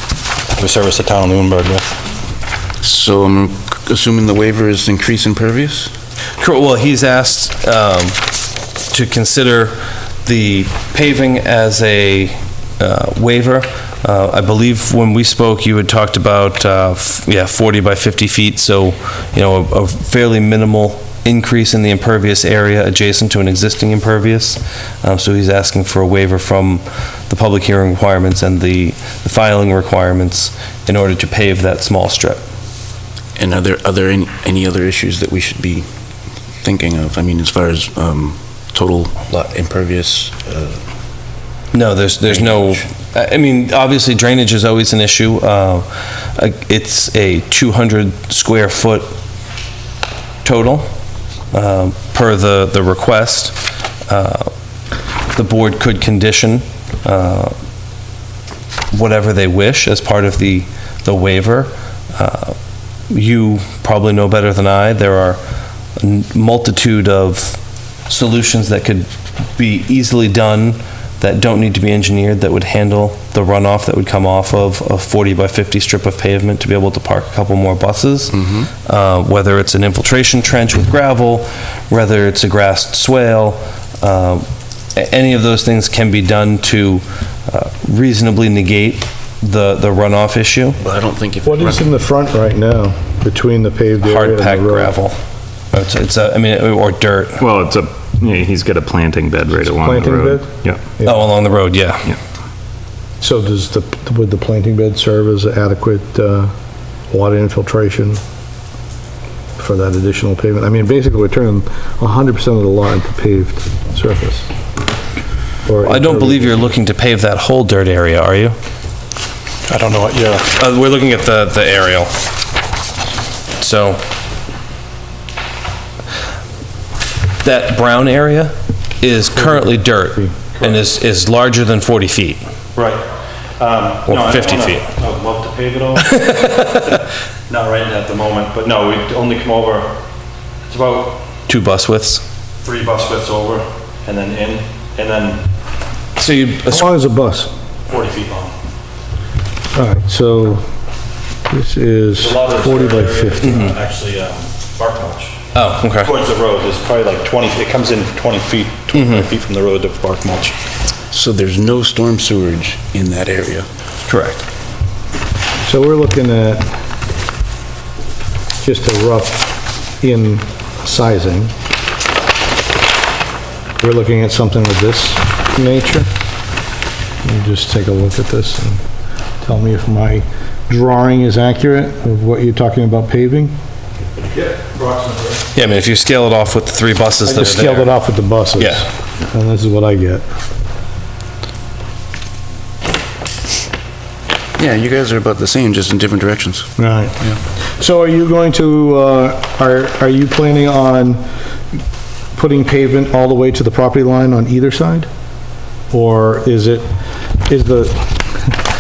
to service the town of Lunenburg with. So I'm assuming the waiver is increase impervious? Cor- Well, he's asked um, to consider the paving as a uh, waiver. Uh, I believe when we spoke, you had talked about, uh, f- yeah, 40 by 50 feet, so, you know, a a fairly minimal increase in the impervious area adjacent to an existing impervious. Uh, So he's asking for a waiver from the public hearing requirements and the the filing requirements in order to pave that small strip. And are there, are there any, any other issues that we should be thinking of? I mean, as far as um, total lot impervious? uh, No, there's, there's no, I I mean, obviously drainage is always an issue. Uh, I- It's a 200 square foot total um, per the, the request. Uh, The board could condition uh, whatever they wish as part of the, the waiver. Uh, You probably know better than I, there are a multitude of solutions that could be easily done that don't need to be engineered, that would handle the runoff that would come off of a 40 by 50 strip of pavement to be able to park a couple more buses. Uh, Whether it's an infiltration trench with gravel, whether it's a grassed swale, uh, a- any of those things can be done to uh, reasonably negate the, the runoff issue. Well, I don't think if. What is in the front right now, between the paved area and Hard the packed road? gravel. It's, it's, a- I mean, uh, or dirt. Well, it's a, yeah, he's got a planting bed right along the planting road. bed? Yeah, Oh, along the road, yeah. So does the, would the planting bed serve as adequate uh, water infiltration for that additional pavement? I mean, basically, we're turning 100% of the lot into paved surface. Or I don't believe you're looking to pave that whole dirt area, are you? I don't know what your, Uh, we're looking at the, the aerial. So. That brown area is currently dirt and is, is larger than 40 feet. right. Um, Well, no, I don't 50 wanna- feet. I would love to pave it all. Not right at the moment, but no, we'd only come over, it's about Two bus widths. three bus widths over and then in, and then So you, As long as a bus. 40 feet long. All right, so this is A lot of 40 by this area is, 50. uh, Actually, um, bark mulch. oh, okay. Towards the road, there's probably like 20, it comes in 20 feet, 25 feet from the road to bark mulch. So there's no storm sewage in that area? Correct. So we're looking at just a rough in sizing. We're looking at something of this nature. Let me just take a look at this and tell me if my drawing is accurate of what you're talking about paving. Yeah, I mean, if you scale it off with the three buses I that just are scaled it there. off with the buses. Yeah. And this is what I get. Yeah, you guys are about the same, just in different directions. Right. So are you going to, uh, are, are you planning on putting pavement all the way to the property line on either side? Or is it, is the,